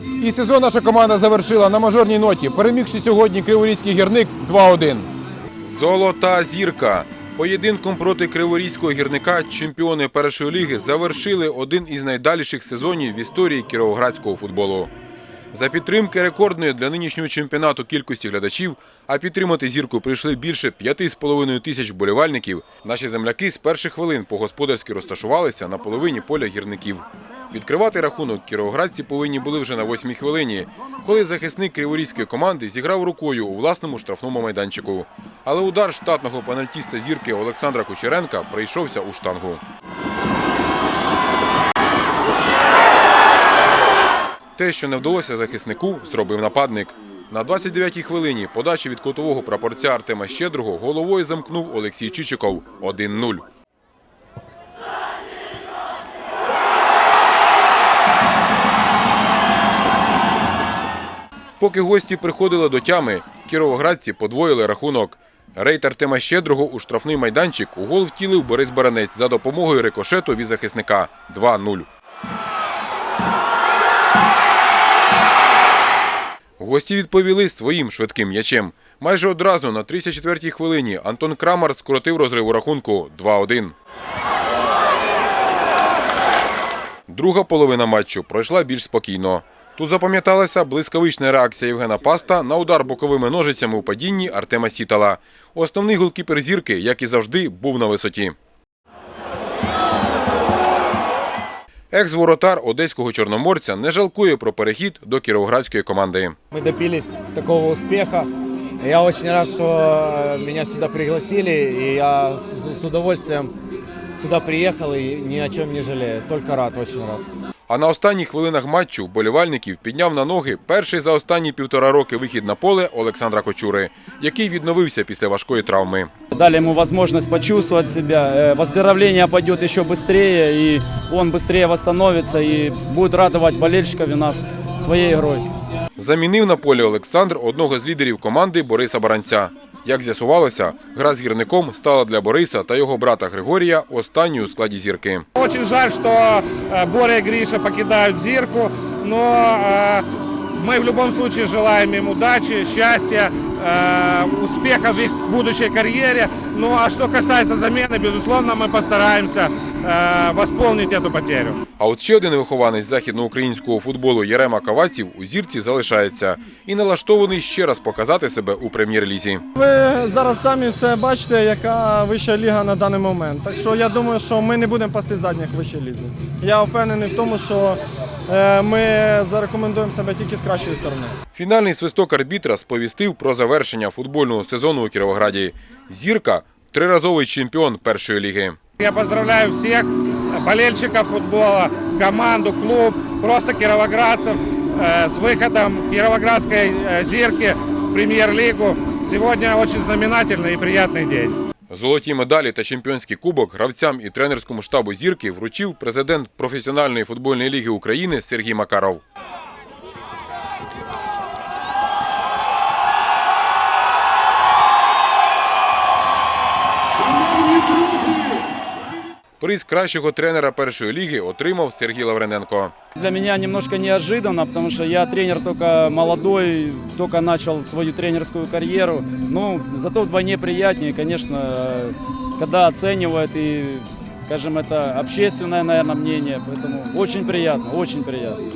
І сезон наша команда завершила на мажорній ноті, перемігши сьогодні Криворізький гірник 2-1. Золота зірка. Поєдинком проти Криворізького гірника чемпіони першої ліги завершили один із найдаліших сезонів в історії кіровоградського футболу. За підтримки рекордної для нинішнього чемпіонату кількості глядачів, а підтримати зірку прийшли більше 5,5 тисяч болівальників. Наші земляки з перших хвилин по-господарськи розташувалися на половині поля гірників. Відкривати рахунок кіровоградці повинні були вже на восьмій хвилині, коли захисник криворізької команди зіграв рукою у власному штрафному майданчику. Але удар штатного пенальтіста зірки Олександра Кучеренка прийшовся у штангу. Те, що не вдалося захиснику, зробив нападник. На 29-й хвилині подачі від котового прапорця Артема Щедрого головою замкнув Олексій Чичиков 1-0. Поки гості приходили до тями, кіровоградці подвоїли рахунок. Рейд Артема Щедрого у штрафний майданчик у гол втілив Борис Баранець за допомогою рикошету від захисника 2-0. Гості відповіли своїм швидким м'ячем. Майже одразу на 34-й хвилині Антон Крамар скоротив розрив у рахунку 2-1. Друга половина матчу пройшла більш спокійно. Тут запам'яталася блискавична реакція Євгена Паста на удар боковими ножицями у падінні Артема Сітала. Основний голкіпер зірки, як і завжди, був на висоті. Екс-воротар одеського чорноморця не жалкує про перехід до кіровоградської команди. Ми добились такого успіху. Я очень рад, що мене сюди пригласили, і я с удовольствием сюди приїхав і ні о чому не жалею. Тільки рад, дуже рад. А на останніх хвилинах матчу болівальників підняв на ноги перший за останні півтора роки вихід на поле Олександра Кочури, який відновився після важкої травми. Дали йому можливість почувствувати себе, е, воздоровлення піде ще швидше, і він швидше відновиться і буде радувати болельщиків і нас своєю грою. Замінив на полі Олександр одного з лідерів команди Бориса Баранця. Як з'ясувалося, гра з гірником стала для Бориса та його брата Григорія останньою у складі зірки. Дуже жаль, що э, Боря і Гріша покидають зірку, э, Мы в любом случае желаем им удачи, счастья, э, успеха в их будущей карьере. Ну а что касается замены, безусловно, мы постараемся э, восполнить эту потерю. А от ще один вихованець західноукраїнського футболу Єрема Каваців у зірці залишається і налаштований ще раз показати себе у прем'єр-лізі. Ви зараз самі все бачите, яка вища ліга на даний момент. Так що я думаю, що ми не будемо пасти задніх вищій лізі. Я впевнений в тому, що Е, ми зарекомендуємо себе тільки з кращої сторони. Фінальний свисток арбітра сповістив про завершення футбольного сезону у Кіровограді. Зірка триразовий чемпіон першої ліги. Я поздравляю всіх болельщиків футболу, команду, клуб, просто кіровоградців е, з виходом кіровоградської е, зірки в прем'єр-лігу. Сьогодні дуже знаменательний і приємний день. Золоті медалі та чемпіонський кубок гравцям і тренерському штабу зірки вручив президент професіональної футбольної ліги України Сергій Макаров. Приз кращого тренера першої ліги отримав Сергій Лаврененко. Для мене немножко неожиданно, тому що я тренер тільки молодой, тільки почав свою тренерську кар'єру. Ну зато вдвоє приємніше, звісно, коли оцінюють і скажем, это общественное, наверное, мнение, поэтому очень приятно, очень приятно.